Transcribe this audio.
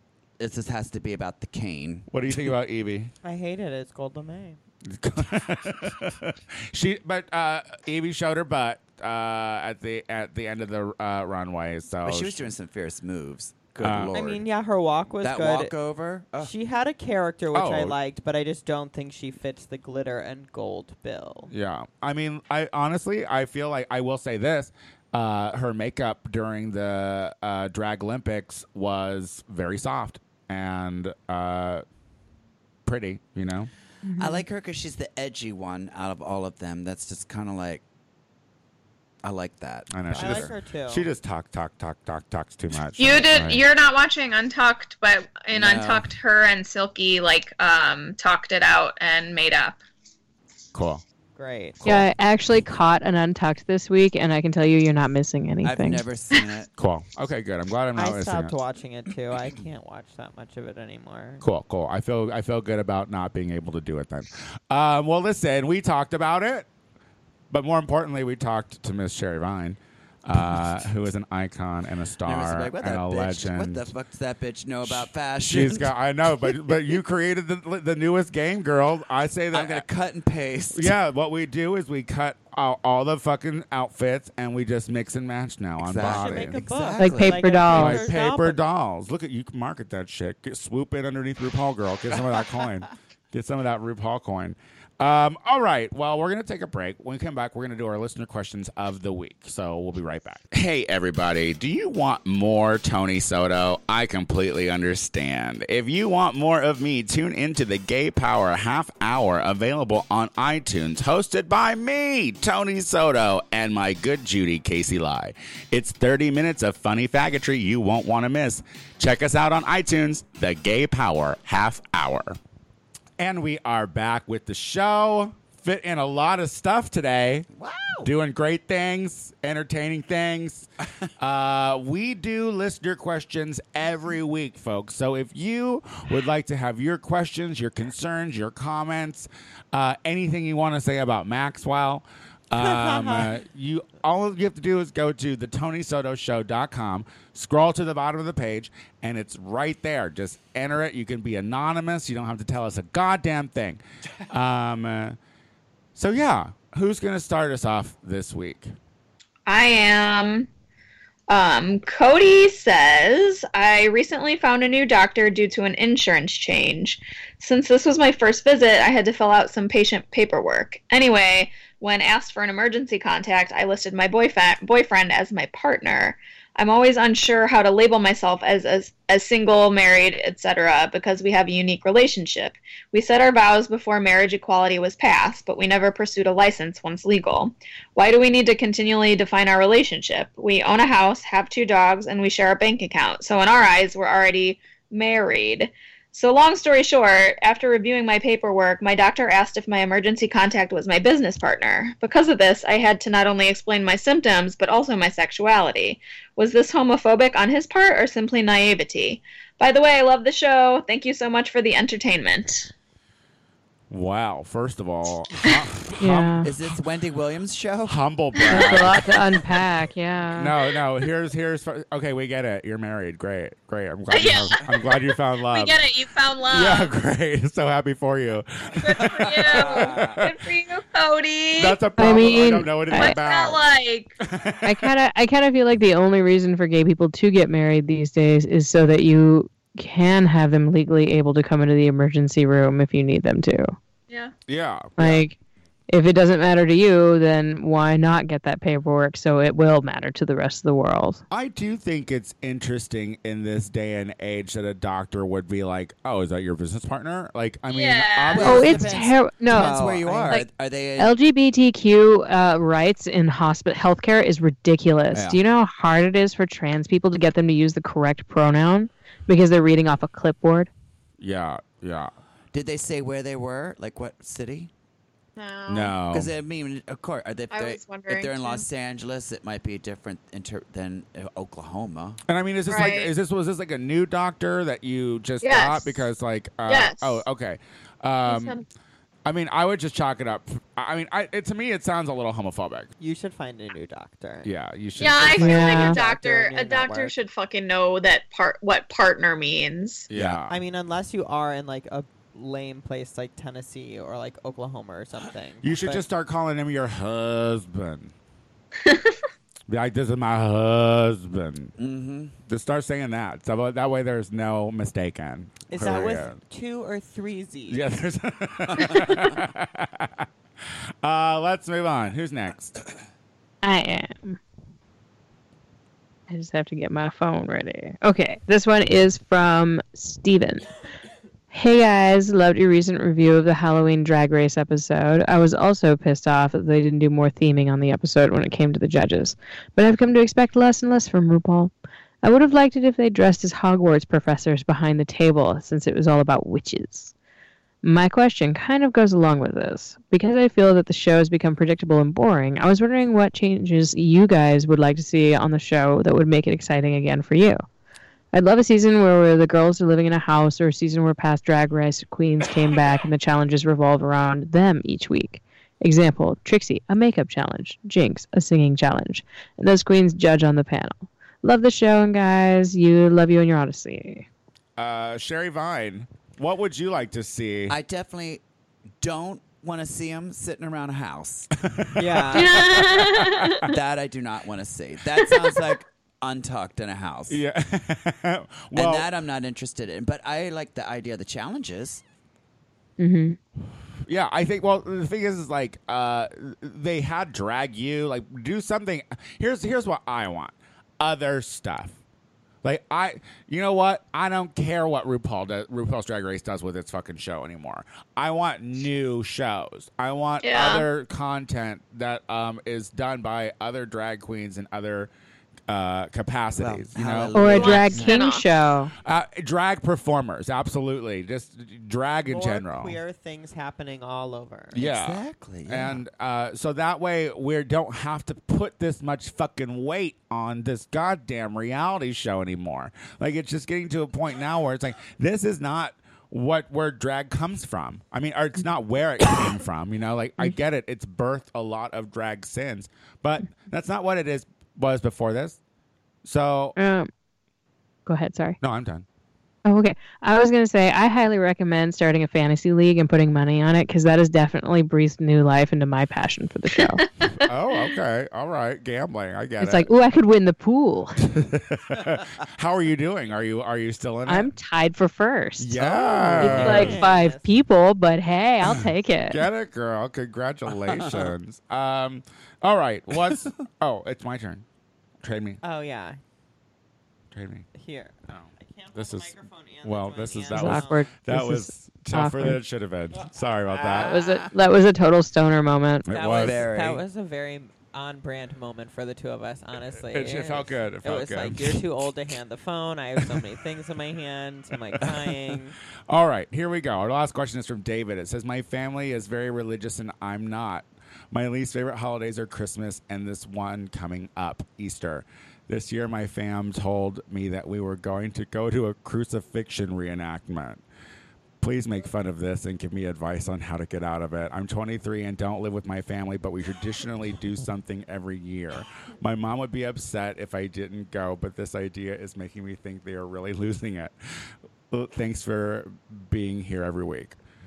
this just has to be about the cane. what do you think about Evie? I hate it. It's Golda Meir. she, but uh, Evie showed her butt uh, at the at the end of the uh, runway. So But she was doing some fierce moves. Good Uh, I lord! I mean, yeah, her walk was that good. walkover. Ugh. She had a character which I uh, Oh. liked, but I just don't think she fits the glitter and gold bill. Yeah. I mean, I honestly, I feel like I will say this. Uh, her makeup during the uh, drag Olympics was very soft and uh, pretty, you know? I like her because she's the edgy one out of all of them. That's just kind of like, I like that. I know she I like just her too. she just talk talk talk talk talks too much. You did. Right. You're not watching Untucked, but in No. Untucked, her and Silky like um talked it out and made up. cool. Great. Yeah, I actually caught an untucked this week, and I can tell you, you're not missing I've anything. never seen it. Cool. Okay, good. I'm glad I'm not I missing stopped it. watching it too. I can't watch that much of it anymore. Cool, cool. I feel I feel good about not being able to do it then. Um, well, listen, we talked about it, but more importantly, we talked to Miss Sherry Vine, uh, who is an icon and a And I was star like, what and that a bitch- legend. What the fuck does that bitch know about fashion? She's got. I know, but but you created the the newest game, girl. I say that. I'm gonna cut and paste. yeah, what we do is we cut all, all the fucking outfits and we just mix and match now Exactly. Should on make body. a book. Like paper a dolls. Like paper dolls. Look at you can market that shit. Get, swoop in underneath RuPaul girl. Get some of that coin. Get some of that RuPaul coin. Um, all right. Well, we're gonna take a break. When we come back, we're gonna do our listener questions of the week. So we'll be right back. Hey everybody, do you want more Tony Soto? I completely understand. If you want more of me, tune into the Gay Power half hour available on iTunes, hosted by me, Tony Soto, and my good Judy Casey Lai. It's 30 minutes of funny faggotry you won't want to miss. Check us out on iTunes, the Gay Power half hour. And we are back with the show. Fit in a lot of stuff today. Wow. Doing great things, entertaining things. uh, we do listener questions every week, folks. So if you would like to have your questions, your concerns, your comments, uh, anything you want to say about Maxwell, um, uh, you all you have to do is go to the tonysotoshow.com scroll to the bottom of the page and it's right there just enter it you can be anonymous you don't have to tell us a goddamn thing um, uh, so yeah who's gonna start us off this week I am. Um, Cody says, I recently found a new doctor due to an insurance change. Since this was my first visit, I had to fill out some patient paperwork. Anyway, when asked for an emergency contact, I listed my boyfriend boyfriend as my partner. I'm always unsure how to label myself as as, as single, married, etc. because we have a unique relationship. We said our vows before marriage equality was passed, but we never pursued a license once legal. Why do we need to continually define our relationship? We own a house, have two dogs, and we share a bank account. So, in our eyes, we're already married. So, long story short, after reviewing my paperwork, my doctor asked if my emergency contact was my business partner. Because of this, I had to not only explain my symptoms, but also my sexuality. Was this homophobic on his part or simply naivety? By the way, I love the show. Thank you so much for the entertainment. wow first of all hum- Yeah, Is this Wendy Williams show? humble It's a brag lot to unpack. Yeah. no no here's here's okay we get it you're married great great i'm glad you, Yeah. found- I'm glad you found love it. You found love. yeah great so happy for you Good for you. Good for you, Cody. That's a problem. I, mean, don't know what it's I- What's that about. like? I kind of, I kind of feel like the only reason for gay people to get married these days is so that you can have them legally able to come into the emergency room if you need them to. Yeah. yeah. Like, if it doesn't matter to you, then why not get that paperwork so it will matter to the rest of the world? I do think it's interesting in this day and age that a doctor would be like, "Oh, is that your business partner?" Like, I mean, Yeah. obvi- Well, oh, it it's depends- terrible. No, Depends where you I- are. like, are they? LGBTQ uh, rights in hospital healthcare is ridiculous. Yeah. Do you know how hard it is for trans people to get them to use the correct pronoun because they're reading off a clipboard? yeah, yeah, did they say where they were? Like what city? No. no, Because I mean, of course, are they, if, I they, was wondering, if they're in too. Los Angeles, it might be different inter- than uh, Oklahoma. and I mean, is this like, Right. is this was this like a new doctor that you just Yes. got because like, uh, Yes. oh, okay. Um, I mean, I would just chalk it up. I I mean, I, it, to me, it sounds a little homophobic. You should find a new doctor. Yeah, you should. Yeah, I feel like Yeah. a doctor. Doctor A in your doctor network. should fucking know that part. What partner means. yeah. I mean, unless you are in like a lame place like Tennessee or like Oklahoma or something. You should But- just start calling him your husband. Be like, this is my husband. Mm-hmm. Just start saying that. So that way there's no mistaken. Is who that we with are. two or three Z's? Yeah, there's. uh, let's move on. Who's next? I am. I just have to get my phone ready. Okay, this one is from Steven. Hey guys, loved your recent review of the Halloween Drag Race episode. I was also pissed off that they didn't do more theming on the episode when it came to the judges, but I've come to expect less and less from RuPaul. I would have liked it if they dressed as Hogwarts professors behind the table, since it was all about witches. My question kind of goes along with this. Because I feel that the show has become predictable and boring, I was wondering what changes you guys would like to see on the show that would make it exciting again for you. I'd love a season where the girls are living in a house or a season where past drag race queens came back and the challenges revolve around them each week. Example Trixie, a makeup challenge, Jinx, a singing challenge, and those queens judge on the panel. Love the show and guys, you love you and your Odyssey. Uh, Sherry Vine, what would you like to see? I definitely don't want to see them sitting around a house. Yeah. that I do not want to see. That sounds like untucked in a house. yeah. well, and that I'm not interested in. But I like the idea of the challenges. yeah, I think. Well, the thing is, is like uh, they had drag you like do something. Here's here's what I want: other stuff. Like I, you know what? I don't care what RuPaul does, RuPaul's Drag Race does with its fucking show anymore. I want new shows. I want Yeah. other content that um, is done by other drag queens and other uh, capacities. you know, hallelujah. Or a Lots drag of king spin-offs. show. Uh, drag performers, absolutely. Just drag in More general. queer things happening all over. Yeah. Exactly. yeah. And uh, so that way we don't have to put this much fucking weight on this goddamn reality show anymore. Like it's just getting to a point now where it's like this is not what where drag comes from. I mean, or it's not where it came from. You know, like I get it. It's birthed a lot of drag sins, but that's not what it is was before this. So Um, go ahead, sorry. no, I'm done. Oh, okay. I was going to say, I highly recommend starting a fantasy league and putting money on it because that has definitely breathed new life into my passion for the show. oh, okay, all right, gambling. I get it's it. like, ooh, I could win the pool. How are you doing? Are you are you still in it? I'm tied for first. Yeah. It's like five people, but hey, I'll take it. Get it, girl. Congratulations. um, all right. What's oh, it's my turn. Trade me. Oh yeah. Trade me. Here. Oh. I can't hold This the is- microphone and the well, joint this is- and that It's the was- phone. awkward. That This is- was ah. tougher than awkward. it should have been. Sorry about that that. was a that was a total stoner moment. it that was. that Very. was a very on brand moment for the two of us, honestly. It- it felt good. It felt was good. like you're too old to hand the phone. I have so many things in my hands. I'm like crying. All right, here we go. Our last question is from David. It says, My family is very religious and I'm not. My least favorite holidays are Christmas and this one coming up, Easter. This year, my fam told me that we were going to go to a crucifixion reenactment. Please make fun of this and give me advice on how to get out of it. I'm 23 and don't live with my family, but we traditionally do something every year. My mom would be upset if I didn't go, but this idea is making me think they are really losing it. Well, Thanks for being here every week.